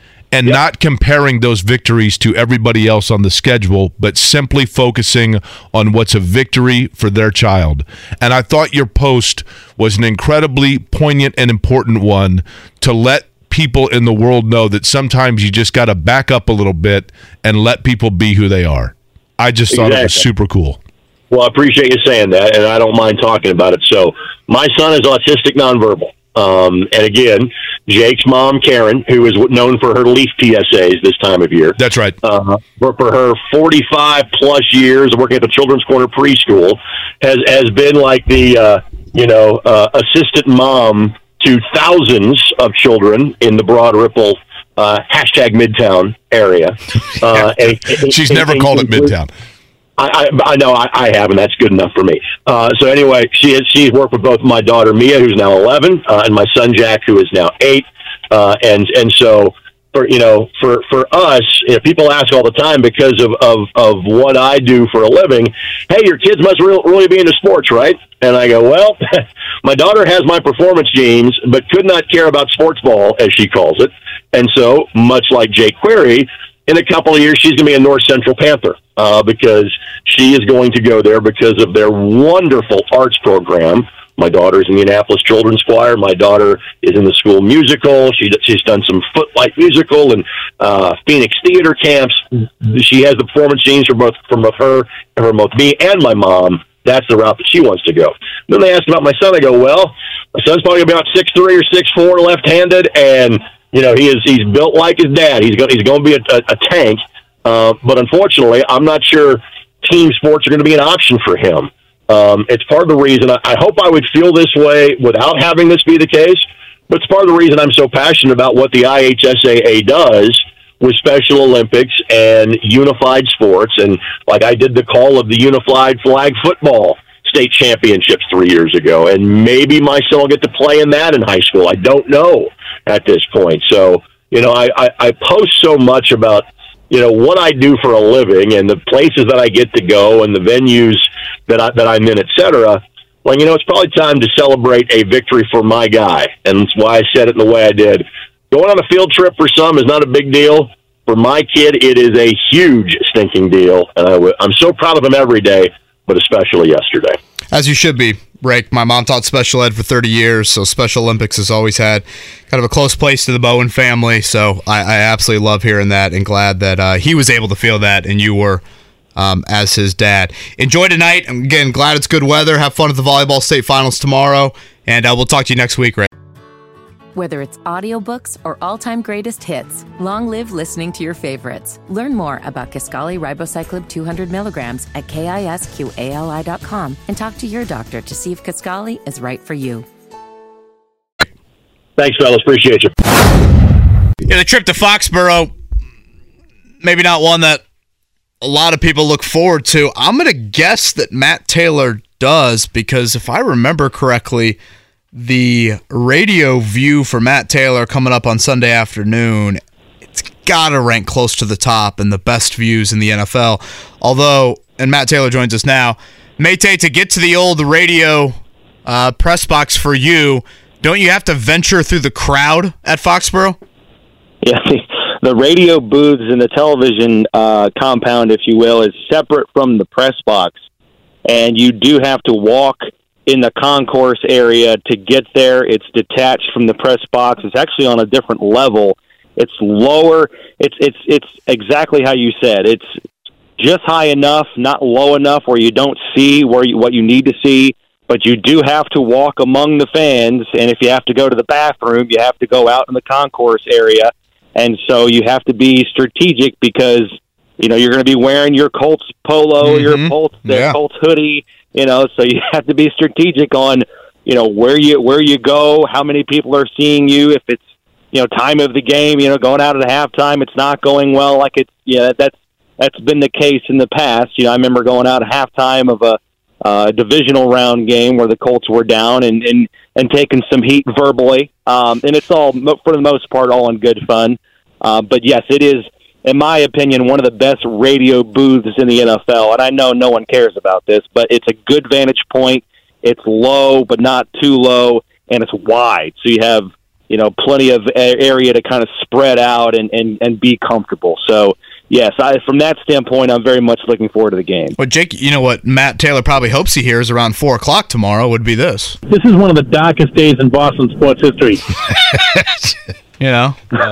and not comparing those victories to everybody else on the schedule, but simply focusing on what's a victory for their child. And I thought your post was an incredibly poignant and important one to let people in the world know that sometimes you just got to back up a little bit and let people be who they are. I just thought it was super cool. Well, I appreciate you saying that, and I don't mind talking about it. So, my son is autistic nonverbal. Um, and again, Jake's mom, Karen, who is known for her leaf PSAs this time of year. That's right. Uh, for, for her 45 plus years of working at the Children's Corner preschool, has, has been like the, uh, you know, uh, assistant mom to thousands of children in the Broad Ripple uh, hashtag Midtown area. Uh, and, She's and, never and called it Midtown. I, I, I know I, I have, and that's good enough for me. Uh, so anyway, she has she's worked with both my daughter Mia, who's now eleven, uh, and my son Jack, who is now eight. Uh, and and so for you know for for us, you know, people ask all the time because of of of what I do for a living. Hey, your kids must re- really be into sports, right? And I go, well, my daughter has my performance genes, but could not care about sports ball, as she calls it. And so, much like Jake Query, in a couple of years, she's going to be a North Central Panther uh, because she is going to go there because of their wonderful arts program. My daughter's in the Indianapolis Children's Choir. My daughter is in the school musical. She she's done some Footlite musical and uh, Phoenix theater camps. She has the performance genes for both from both her and from both me and my mom. That's the route that she wants to go. Then they asked about my son. I go, well, my son's probably about six three or six four, left handed, and you know he is he's built like his dad. He's going he's going to be a, a, a tank. Uh, but unfortunately, I'm not sure team sports are going to be an option for him. Um, it's part of the reason I, I hope I would feel this way without having this be the case. But it's part of the reason I'm so passionate about what the IHSAA does with Special Olympics and unified sports. And like I did the call of the unified flag football state championships three years ago. And maybe my son will get to play in that in high school. I don't know at this point. So, you know, I, I, I post so much about you know what I do for a living and the places that I get to go and the venues that I that I'm in, et cetera. Well, you know, it's probably time to celebrate a victory for my guy, and that's why I said it the way I did. Going on a field trip for some is not a big deal. For my kid, it is a huge stinking deal, and I w- I'm so proud of him every day, but especially yesterday. As you should be, Rake. My mom taught special ed for 30 years, so Special Olympics has always had kind of a close place to the Bowen family. So I, I absolutely love hearing that and glad that uh, he was able to feel that and you were um, as his dad. Enjoy tonight. I'm again glad it's good weather. Have fun at the volleyball state finals tomorrow, and uh, we'll talk to you next week, Rake. Whether it's audiobooks or all-time greatest hits, long live listening to your favorites. Learn more about Kisqali Ribociclib 200 milligrams at kisqali.com and talk to your doctor to see if Kisqali is right for you. Thanks, fellas. Appreciate you. Yeah, the trip to Foxborough, maybe not one that a lot of people look forward to. I'm going to guess that Matt Taylor does because if I remember correctly, the radio view for Matt Taylor coming up on Sunday afternoon, it's got to rank close to the top and the best views in the NFL. Although, and Matt Taylor joins us now, Mate, to get to the old radio uh, press box for you, don't you have to venture through the crowd at Foxborough? Yeah, the radio booths and the television uh, compound, if you will, is separate from the press box, and you do have to walk in the concourse area to get there. It's detached from the press box. It's actually on a different level. It's lower. It's it's it's exactly how you said. It's just high enough, not low enough where you don't see where you, what you need to see. But you do have to walk among the fans, and if you have to go to the bathroom, you have to go out in the concourse area, and so you have to be strategic because you know you're going to be wearing your Colts polo, your mm-hmm. Colts, their Yeah. Colts hoodie, you know, so you have to be strategic on you know where you where you go, how many people are seeing you, if it's you know time of the game, you know, going out at halftime, it's not going well, like it's yeah, that's that's been the case in the past. You know, I remember going out at halftime of a uh, divisional round game where the Colts were down and and and taking some heat verbally, um, and it's all for the most part all in good fun. Uh, but yes, it is, in my opinion, one of the best radio booths in the NFL. And I know no one cares about this, but it's a good vantage point. It's low, but not too low, and it's wide, so you have you know plenty of area to kind of spread out and and and be comfortable. So yes, I, from that standpoint, I'm very much looking forward to the game. Well, Jake, you know what Matt Taylor probably hopes he hears around four o'clock tomorrow would be this. This is one of the darkest days in Boston sports history. You know,